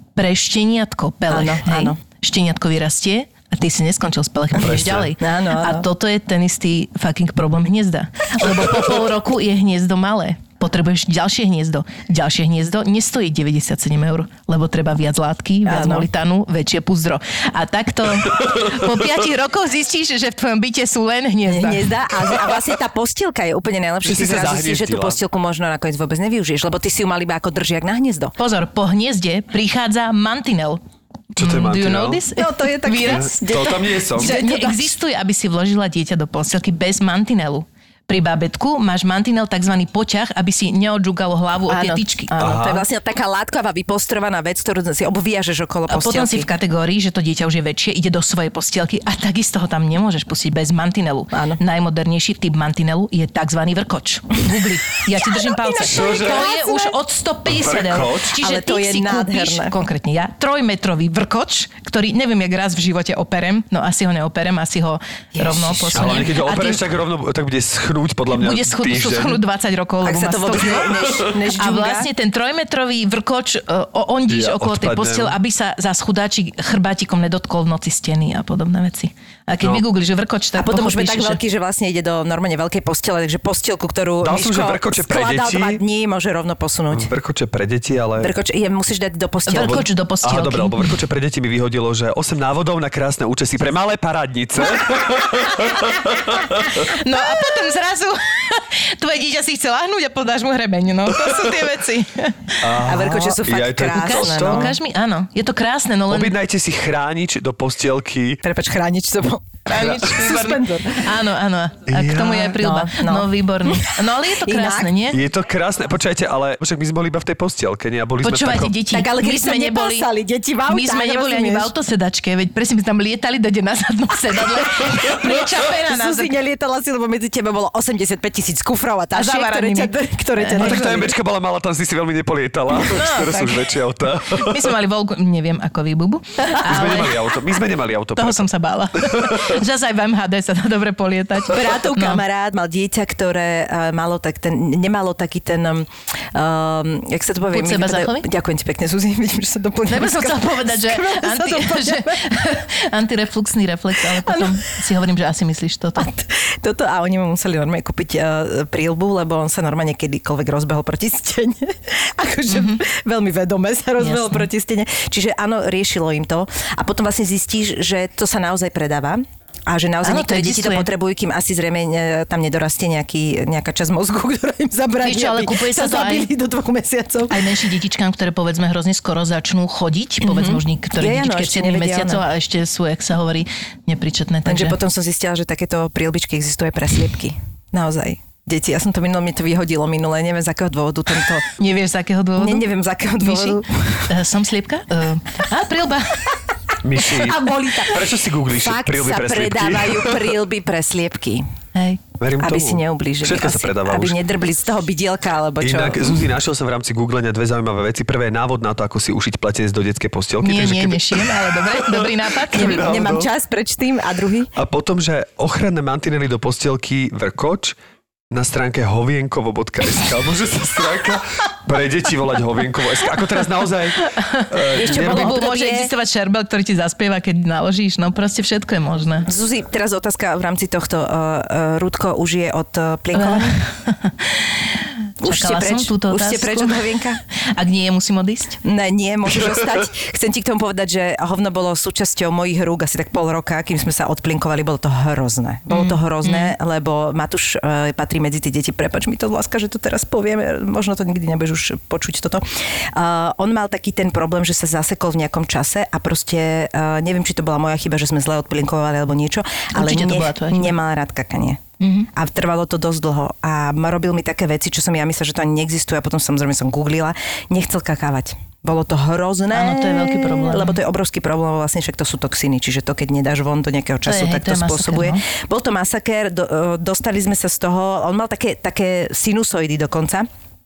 Pre šteniatko pelech, Áno, áno. Šteniatko vyrastie a ty si neskončil s pelechom, ideš ďalej. Áno, áno. A toto je ten istý fucking problém hniezda. Lebo po pol roku je hniezdo malé. Potrebuješ ďalšie hniezdo. Ďalšie hniezdo nestojí 97 eur, lebo treba viac látky, viac Áno. molitanu, väčšie púzdro. A takto po 5 rokoch zistíš, že v tvojom byte sú len hniezda. Hniezda a, a vlastne tá postielka je úplne najlepšie. Že si zrazu zistíš, že tú postielku možno nakoniec vôbec nevyužiješ, lebo ty si ju mal iba ako držiak na hniezdo. Pozor, po hniezde prichádza mantinel. Čo to je Do you mantinel? know this? No, to je taký- výraz. To tam nie som. Že neexistuje, aby si vložila dieťa do postielky bez mantinelu. Pri bábetku máš mantinel tzv. poťah, aby si neodžugalo hlavu o tie tyčky. Áno, Aha. to je vlastne taká látkavá vypostrovaná vec, ktorú si obviažeš okolo A potom si v postielky. kategórii, že to dieťa už je väčšie, ide do svojej postielky a takisto ho tam nemôžeš pustiť bez mantinelu. Áno. Najmodernejší typ mantinelu je tzv. vrkoč. Googli. Ja ti držím palce. Čože? To je už od 150 eur. Čiže Ale to ty je si kúpiš, konkrétne ja, trojmetrový vrkoč, ktorý neviem, jak raz v živote operem, no asi ho neoperem, asi ho Ježiš. rovno Ale posuniem. keď ho opereš, tým- tak rovno tak bude schnúť podľa mňa bude schudnúť týždeň. schudnúť 20 rokov, Ak lebo sa to vôbec ne, než, než A vlastne ten trojmetrový vrkoč uh, ondíš Ja okolo tej odpadnem. postele, aby sa za chudáčik chrbátikom nedotkol v noci steny a podobné veci. A keď No. no. že vrkoč, tak A potom už pochopíš, tak veľký, že vlastne ide do normálne veľkej postele, takže postielku, ktorú Dal som, že Miško vrkoče pre deti. dva dní, môže rovno posunúť. Vrkoče pre deti, ale... Vrkoč, je, musíš dať do postielky. Vrkoč do Aha, postielky. dobre, lebo vrkoče pre deti mi vyhodilo, že 8 návodov na krásne účesy pre malé parádnice. No a potom zrazu tvoje dieťa si chce lahnúť a podáš mu hrebeň. No to sú tie veci. A vrkoče sú fakt je krásne. No. ukáž mi, áno. Je to krásne, no len... Objednajte si chránič do postielky. Prepač, chránič to bol. Chránič, Suspendor. Áno, áno. A k tomu je aj príľba. No, No, no. výborný. No ale je to Inak? krásne, nie? Je to krásne. Počkajte, ale však my sme boli iba v tej postielke, nie? A boli Počúvajte, sme deti, Tak ale my keby sme nepásali deti v My autách, sme neboli ani v rozumieš? autosedačke, veď presne sme tam lietali dade na zadnom sedadle. Priečapená na Susi nelietala si, lebo medzi tebe bolo 85 tisíc kufrov a tašiek, ktoré zavaranými. ťa, ktoré ťa No tak tá. MBčka bola malá, tam si si veľmi nepolietala. No, Ktoré sú už väčšie autá. My sme mali voľku, neviem ako vy, Bubu. My sme nemali auto. My sme nemali auto. toho som sa bála. Zas aj v MHD sa dá dobre polietať. Bratov No. kamarát mal dieťa, ktoré uh, malo tak ten, nemalo taký ten, um, um, jak sa to povie? Púd seba zachovy? Ďakujem ti pekne, Suzi, vidím, že sa doplňame. Lebo som chcela povedať, že, anti, že antirefluxný reflex, ale potom si hovorím, že asi myslíš toto. Toto a oni mu museli normálne kúpiť uh, prílbu, lebo on sa normálne kedykoľvek rozbehol proti stene. akože mm-hmm. veľmi vedome sa rozbehol Jasné. proti stene. Čiže áno, riešilo im to. A potom vlastne zistíš, že to sa naozaj predáva. A že naozaj to niektoré deti to potrebujú, kým asi zrejme e, tam nedorastie nejaký, nejaká časť mozgu, ktorá im zabráni, čo, ale kupuje sa to aj- do dvoch mesiacov. Aj menším detičkám, ktoré povedzme hrozne skoro začnú chodiť, povedzme už niektoré Je, detičky ešte 7 nevedia, mesiacov a ešte sú, jak sa hovorí, nepričetné. Takže Takže potom som zistila, že takéto prílbičky existuje pre sliepky. Naozaj. Deti, ja som to minulé, mi to vyhodilo minulé, neviem z akého dôvodu tento... Nevieš z akého dôvodu? Ne, neviem z akého Myši? dôvodu. Uh, som sliepka? Uh, a, prilba. Myši. A boli tak. Prečo si googlíš Fakt prílby sa pre sliepky? predávajú prílby pre sliepky. Hej. Verím aby tomu. si neublížili. Všetko sa asi, predáva Aby už. nedrbli z toho bydielka, alebo čo. Inak, Zuzi, našiel som v rámci googlenia dve zaujímavé veci. Prvé je návod na to, ako si ušiť pletenec do detskej postielky. Nie, takže nie, keby- nešiem, ale dobre, dobrý nápad. Náhodou. nemám čas, preč tým. A druhý? A potom, že ochranné mantinely do postielky vrkoč na stránke hovienkovo.sk. Môže sa stránka pre deti volať hovienkovo.sk. Ako teraz naozaj... Uh, čo, neviem, bolo- Lebo môže obdobie- existovať šerbel, ktorý ti zaspieva, keď naložíš. No proste všetko je možné. Zuzi, teraz otázka v rámci tohto. Uh, uh, Rudko už je od uh, plienkovania? Už ste som preč? túto Už ste preč od hovienka? Ak nie, musím odísť. Ne, nie, môžeš ostať. Chcem ti k tomu povedať, že hovno bolo súčasťou mojich rúk asi tak pol roka, kým sme sa odplinkovali, bolo to hrozné. Bolo to hrozné, lebo Matúš uh, patrí medzi tie deti, prepač mi to láska, že to teraz poviem, možno to nikdy nebudeš už počuť toto. Uh, on mal taký ten problém, že sa zasekol v nejakom čase a proste, uh, neviem, či to bola moja chyba, že sme zle odplinkovali alebo niečo, ale Určite to ne- bola tvoja chyba. nemal rád kakanie. A trvalo to dosť dlho. A robil mi také veci, čo som ja myslela, že to ani neexistuje. A potom samozrejme som googlila. Nechcel kakávať. Bolo to hrozné. Áno, to je veľký problém. Lebo to je obrovský problém, vlastne však to sú toxiny, čiže to, keď nedáš von do nejakého času, je, hej, tak to to, je masaker, spôsobuje. no. Bol to masaker, do, dostali sme sa z toho, on mal také, také sinusoidy dokonca.